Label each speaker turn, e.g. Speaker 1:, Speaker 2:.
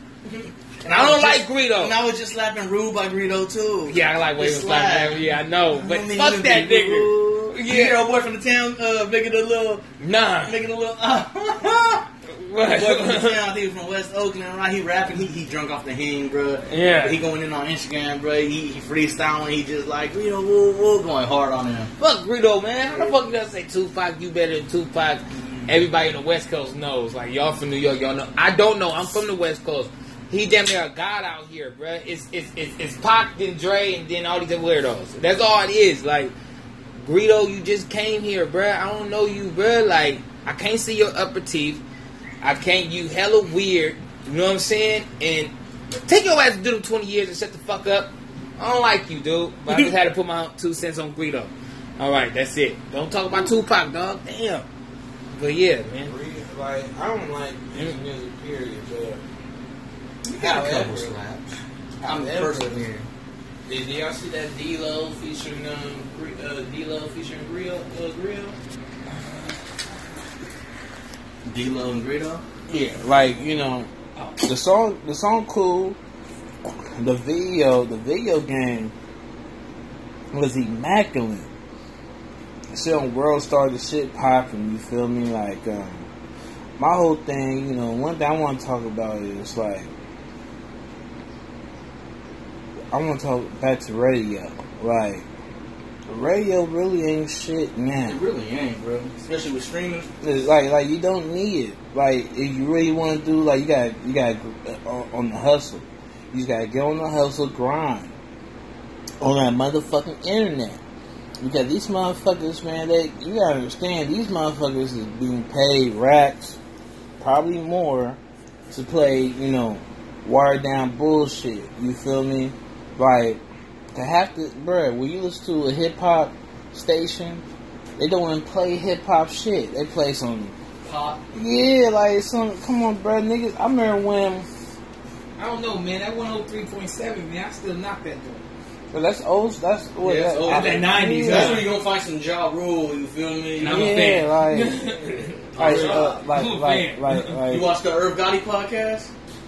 Speaker 1: And
Speaker 2: I don't
Speaker 1: was
Speaker 2: like
Speaker 1: just-
Speaker 2: Greedo.
Speaker 1: And I was just slapping Rude by Greedo too.
Speaker 2: Yeah, I like Waving
Speaker 1: Just
Speaker 2: Black.
Speaker 1: slap.
Speaker 2: Yeah, I know,
Speaker 1: You
Speaker 2: but
Speaker 1: know what I mean?
Speaker 2: fuck
Speaker 1: You
Speaker 2: that
Speaker 1: be
Speaker 2: nigga.
Speaker 1: rude.
Speaker 2: Yeah.
Speaker 1: You hear old boy from the town uh, making the little,
Speaker 2: Nah.
Speaker 1: making the little. Uh, boy from the
Speaker 2: What?
Speaker 1: town, he was from West Oakland, right? He rapping, he, he drunk off the hang, bro.
Speaker 2: Yeah.
Speaker 1: he going in on Instagram, bro. He, he freestyling, he just like you know, woo, woo, going hard on him.
Speaker 2: fuck Greedo, man. How the fuck you gonna say Tupac? You better than Tupac. Everybody in the West Coast knows. Like y'all from New York, y'all know. I don't know. I'm from the West Coast. He damn near a god out here, bruh. It's it's it's, it's Pac, then Dre, and then all these other weirdos. That's all it is. Like Greedo, you just came here, bruh. I don't know you, bruh. Like I can't see your upper teeth. I can't. You hella weird. You know what I'm saying? And take your ass to do them 20 years and shut the fuck up. I don't like you, dude. But I just had to put my two cents on Greedo. All right, that's it. Don't talk about Tupac, dog. Damn. But yeah, man.
Speaker 3: Re- Like I don't like his music period, but
Speaker 1: You
Speaker 3: However.
Speaker 1: slaps. I'm
Speaker 3: However.
Speaker 1: persevering.
Speaker 3: did, did y'all see that D-Lo featuring um Gre- uh, D-Lo featuring Grill uh, Grill?
Speaker 1: D-Lo and Greedo.
Speaker 3: Yeah, like you know, the song the song cool. The video the video game was immaculate. Shit on World Star the shit popping. You feel me? Like um, my whole thing, you know, one thing I want to talk about is like I want to talk back to radio. Like radio really ain't shit now.
Speaker 1: It really ain't, bro. Especially with streaming.
Speaker 3: It's like like you don't need it. Like if you really want to do, like you got you got on, on the hustle. You just gotta get on the hustle, grind on that motherfucking internet. Because these motherfuckers, man, they you gotta understand these motherfuckers is being paid racks, probably more, to play you know watered down bullshit. You feel me? Like to have to, bruh, When you listen to a hip hop station, they don't even play hip hop shit. They play some
Speaker 2: Pop.
Speaker 3: yeah, like some come on, bruh, niggas. I remember when,
Speaker 2: I don't know, man. That 103.7, man. I still knock that door.
Speaker 3: but that's old. That's what
Speaker 1: Yeah,
Speaker 3: that,
Speaker 1: it's old.
Speaker 3: I-
Speaker 2: That 90s,
Speaker 3: oh. Yeah,
Speaker 1: That's where you gonna find some jaw rule. You feel me?
Speaker 2: And I'm
Speaker 3: yeah,
Speaker 2: a fan.
Speaker 3: like, like, uh, like,
Speaker 2: I'm a
Speaker 3: like,
Speaker 2: fan.
Speaker 3: like, like,
Speaker 1: You watch the Irv Gotti podcast?